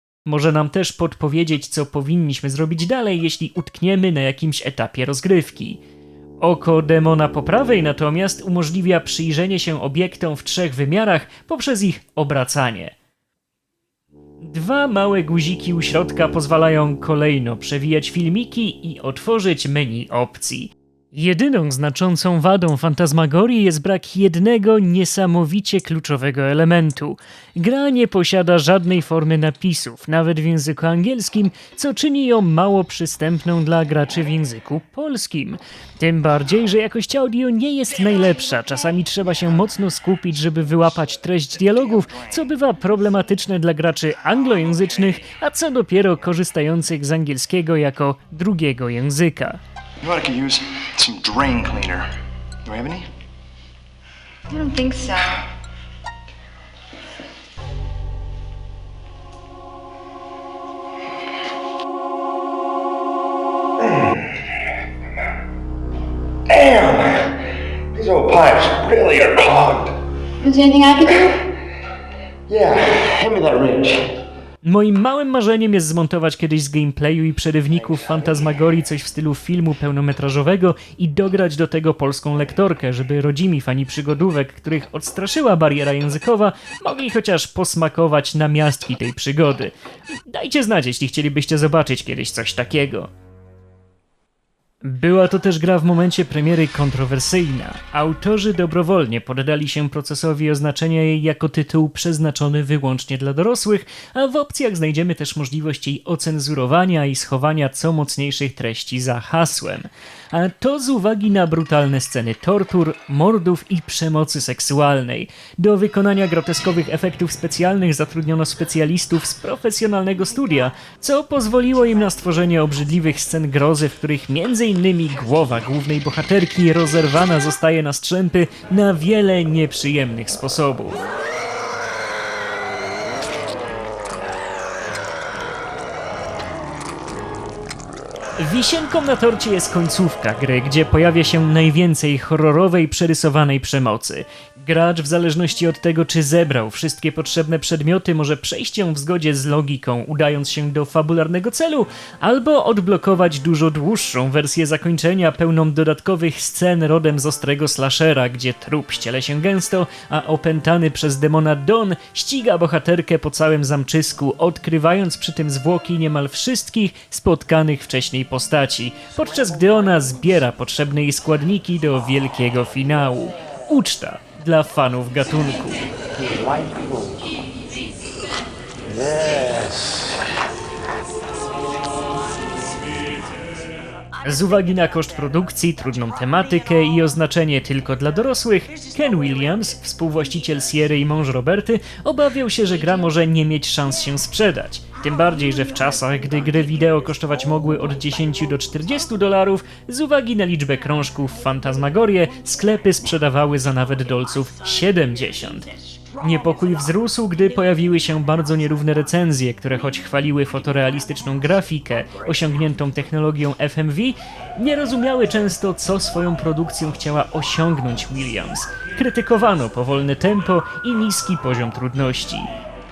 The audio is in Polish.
Może nam też podpowiedzieć, co powinniśmy zrobić dalej, jeśli utkniemy na jakimś etapie rozgrywki. Oko demona po prawej natomiast umożliwia przyjrzenie się obiektom w trzech wymiarach poprzez ich obracanie. Dwa małe guziki u środka pozwalają kolejno przewijać filmiki i otworzyć menu opcji. Jedyną znaczącą wadą fantasmagorii jest brak jednego niesamowicie kluczowego elementu. Gra nie posiada żadnej formy napisów, nawet w języku angielskim, co czyni ją mało przystępną dla graczy w języku polskim. Tym bardziej, że jakość audio nie jest najlepsza. Czasami trzeba się mocno skupić, żeby wyłapać treść dialogów, co bywa problematyczne dla graczy anglojęzycznych, a co dopiero korzystających z angielskiego jako drugiego języka. You know what I could use? Some drain cleaner. Do we have any? I don't think so. Damn! These old pipes really are clogged. Is there anything I can do? Yeah, hand me that wrench. Moim małym marzeniem jest zmontować kiedyś z gameplayu i przerywników Fantasmagorii coś w stylu filmu pełnometrażowego i dograć do tego polską lektorkę, żeby rodzimi fani przygodówek, których odstraszyła bariera językowa, mogli chociaż posmakować namiastki tej przygody. Dajcie znać, jeśli chcielibyście zobaczyć kiedyś coś takiego. Była to też gra w momencie premiery kontrowersyjna. Autorzy dobrowolnie poddali się procesowi oznaczenia jej jako tytuł przeznaczony wyłącznie dla dorosłych, a w opcjach znajdziemy też możliwość jej ocenzurowania i schowania co mocniejszych treści za hasłem. A to z uwagi na brutalne sceny tortur, mordów i przemocy seksualnej. Do wykonania groteskowych efektów specjalnych zatrudniono specjalistów z profesjonalnego studia, co pozwoliło im na stworzenie obrzydliwych scen grozy, w których między innymi głowa głównej bohaterki rozerwana zostaje na strzępy na wiele nieprzyjemnych sposobów. Wisienką na torcie jest końcówka gry, gdzie pojawia się najwięcej horrorowej, przerysowanej przemocy. Gracz, w zależności od tego, czy zebrał wszystkie potrzebne przedmioty, może przejść ją w zgodzie z logiką, udając się do fabularnego celu, albo odblokować dużo dłuższą wersję zakończenia, pełną dodatkowych scen rodem z ostrego slashera, gdzie trup ściele się gęsto, a opętany przez demona Don ściga bohaterkę po całym zamczysku, odkrywając przy tym zwłoki niemal wszystkich spotkanych wcześniej postaci, podczas gdy ona zbiera potrzebne jej składniki do wielkiego finału. Uczta dla fanów gatunku. Z uwagi na koszt produkcji, trudną tematykę i oznaczenie tylko dla dorosłych, Ken Williams, współwłaściciel Sierry i mąż Roberty, obawiał się, że gra może nie mieć szans się sprzedać. Tym bardziej, że w czasach, gdy gry wideo kosztować mogły od 10 do 40 dolarów, z uwagi na liczbę krążków w Fantasmagorie, sklepy sprzedawały za nawet dolców 70. Niepokój wzrósł, gdy pojawiły się bardzo nierówne recenzje, które choć chwaliły fotorealistyczną grafikę osiągniętą technologią FMV, nie rozumiały często, co swoją produkcją chciała osiągnąć Williams. Krytykowano powolne tempo i niski poziom trudności.